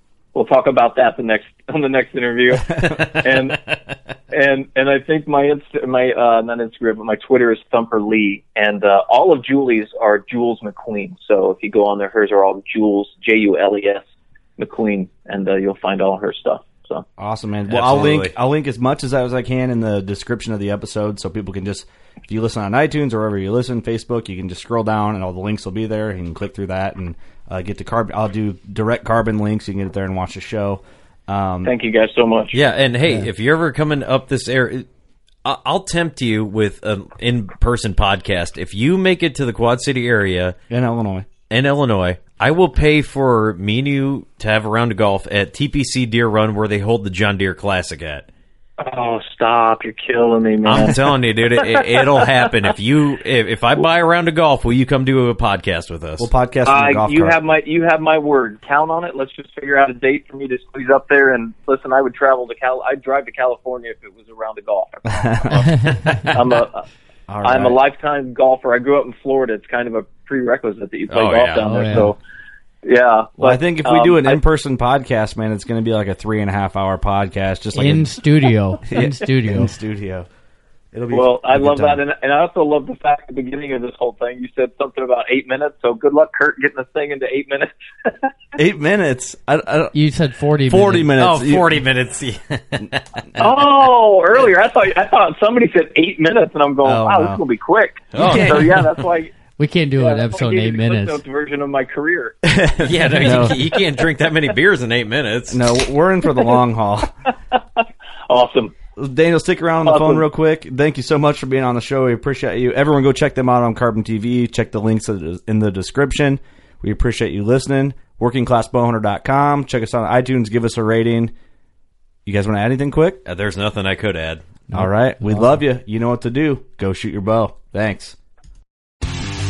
We'll talk about that the next on the next interview. and and and I think my Insta, my uh, not Instagram, but my Twitter is Thumper Lee, and uh, all of Julie's are Jules McQueen. So if you go on there, hers are all Jules J U L E S McQueen, and uh, you'll find all her stuff. So Awesome, man. Well, I'll link I'll link as much as as I can in the description of the episode, so people can just if you listen on iTunes or wherever you listen, Facebook, you can just scroll down and all the links will be there. You can click through that and uh, get to carbon. I'll do direct carbon links. You can get there and watch the show. Um, thank you guys so much. Yeah, and hey, if you're ever coming up this area, I'll tempt you with an in-person podcast. If you make it to the Quad City area in Illinois, in Illinois, I will pay for me and you to have a round of golf at TPC Deer Run where they hold the John Deere Classic at. Oh, stop! You're killing me, man. I'm telling you, dude, it, it, will happen. If you if, if I buy a round of golf, will you come do a podcast with us? we'll podcast from Uh, golf you cart. have my you have my word. Count on it. Let's just figure out a date for me to squeeze up there. And listen, I would travel to Cal. I'd drive to California if it was a round of golf. I'm a All I'm a lifetime golfer. I grew up in Florida. It's kind of a prerequisite that you play Oh, golf yeah. down Oh, there. yeah. So yeah. Well, I think if we um, do an in-person podcast, man, it's going to be like a three and a half hour podcast, just like in a, studio. In studio. in studio. It'll be Well, I a good love time. that, and, and I also love the fact at the beginning of this whole thing, you said something about eight minutes. So good luck, Kurt, getting this thing into eight minutes. Eight minutes. I, I, don't- You said 40 Forty minutes. minutes. Oh, 40 minutes. oh, earlier I thought I thought somebody said eight minutes, and I'm going, Oh, wow, no. this will be quick. Oh. So yeah, that's why. We can't do yeah, an that's why I episode in eight you the minutes. Version of my career. yeah, no, No. You, you can't drink that many beers in eight minutes. No, we're in for the long haul. Awesome. Daniel, stick around on the Awesome. phone real quick. Thank you so much for being on the show. We appreciate you. Everyone, go check them out on Carbon TV. Check the links in the description. We appreciate you listening. WorkingClassBowhunter.com. Check us out on iTunes. Give us a rating. You guys want to add anything quick? Uh, there's nothing I could add. All right. We love you. You know what to do. Go shoot your bow. Thanks.